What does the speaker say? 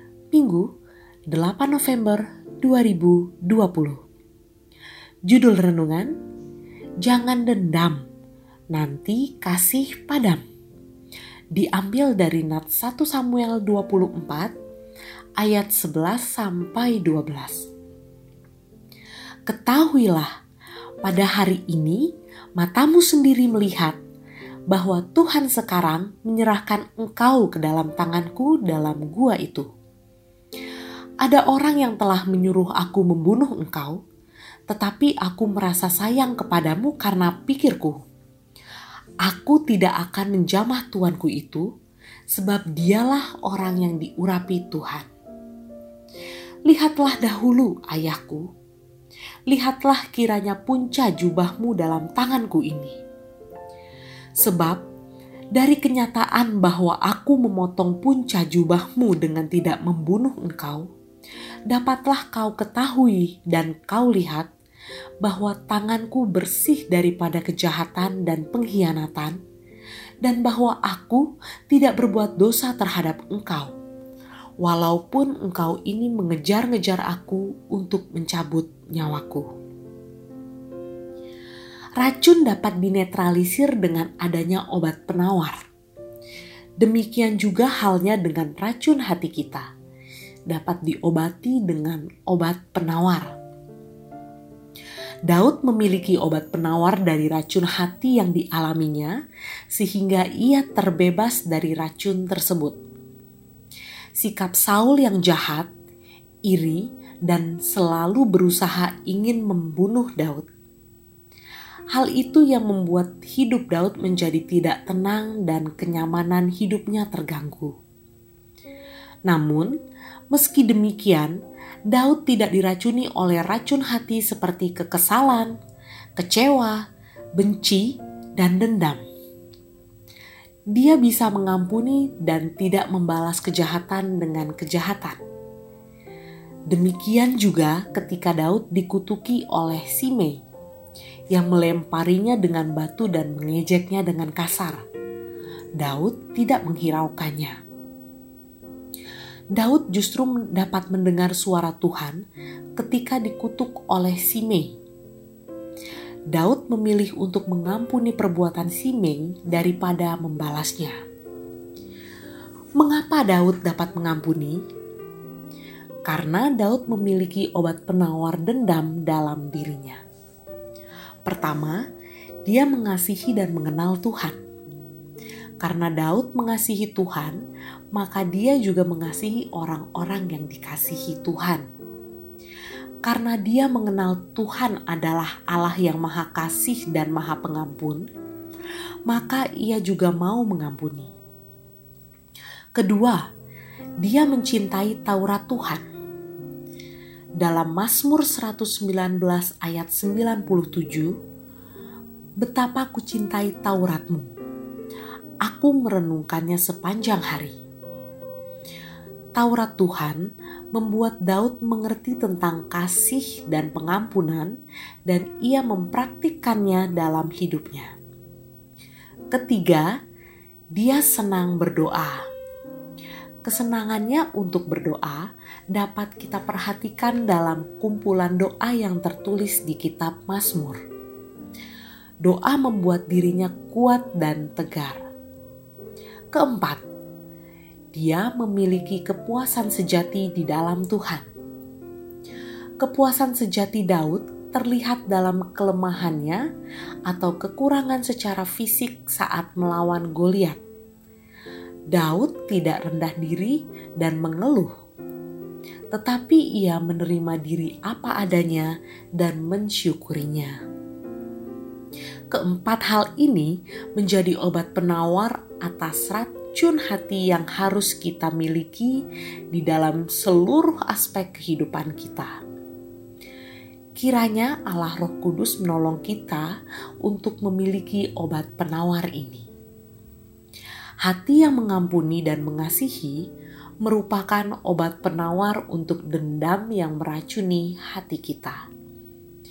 Minggu 8 November 2020. Judul renungan, Jangan dendam, nanti kasih padam. Diambil dari Nat 1 Samuel 24 ayat 11 sampai 12. Ketahuilah, pada hari ini matamu sendiri melihat bahwa Tuhan sekarang menyerahkan engkau ke dalam tanganku dalam gua itu. Ada orang yang telah menyuruh aku membunuh engkau, tetapi aku merasa sayang kepadamu karena pikirku. Aku tidak akan menjamah tuanku itu, sebab dialah orang yang diurapi Tuhan. Lihatlah dahulu, ayahku. Lihatlah kiranya punca jubahmu dalam tanganku ini Sebab dari kenyataan bahwa aku memotong punca jubahmu dengan tidak membunuh engkau, dapatlah kau ketahui dan kau lihat bahwa tanganku bersih daripada kejahatan dan pengkhianatan, dan bahwa aku tidak berbuat dosa terhadap engkau, walaupun engkau ini mengejar-ngejar aku untuk mencabut nyawaku. Racun dapat dinetralisir dengan adanya obat penawar. Demikian juga halnya dengan racun hati kita, dapat diobati dengan obat penawar. Daud memiliki obat penawar dari racun hati yang dialaminya, sehingga ia terbebas dari racun tersebut. Sikap Saul yang jahat, iri, dan selalu berusaha ingin membunuh Daud Hal itu yang membuat hidup Daud menjadi tidak tenang dan kenyamanan hidupnya terganggu. Namun, meski demikian, Daud tidak diracuni oleh racun hati seperti kekesalan, kecewa, benci, dan dendam. Dia bisa mengampuni dan tidak membalas kejahatan dengan kejahatan. Demikian juga ketika Daud dikutuki oleh Simei yang melemparinya dengan batu dan mengejeknya dengan kasar. Daud tidak menghiraukannya. Daud justru dapat mendengar suara Tuhan ketika dikutuk oleh Simei. Daud memilih untuk mengampuni perbuatan Simei daripada membalasnya. Mengapa Daud dapat mengampuni? Karena Daud memiliki obat penawar dendam dalam dirinya. Pertama, dia mengasihi dan mengenal Tuhan. Karena Daud mengasihi Tuhan, maka dia juga mengasihi orang-orang yang dikasihi Tuhan. Karena dia mengenal Tuhan adalah Allah yang Maha Kasih dan Maha Pengampun, maka ia juga mau mengampuni. Kedua, dia mencintai Taurat Tuhan dalam Mazmur 119 ayat 97, Betapa ku cintai Tauratmu, aku merenungkannya sepanjang hari. Taurat Tuhan membuat Daud mengerti tentang kasih dan pengampunan dan ia mempraktikkannya dalam hidupnya. Ketiga, dia senang berdoa kesenangannya untuk berdoa dapat kita perhatikan dalam kumpulan doa yang tertulis di kitab Mazmur. Doa membuat dirinya kuat dan tegar. Keempat, dia memiliki kepuasan sejati di dalam Tuhan. Kepuasan sejati Daud terlihat dalam kelemahannya atau kekurangan secara fisik saat melawan Goliat Daud tidak rendah diri dan mengeluh, tetapi ia menerima diri apa adanya dan mensyukurinya. Keempat hal ini menjadi obat penawar atas racun hati yang harus kita miliki di dalam seluruh aspek kehidupan kita. Kiranya Allah Roh Kudus menolong kita untuk memiliki obat penawar ini. Hati yang mengampuni dan mengasihi merupakan obat penawar untuk dendam yang meracuni hati kita.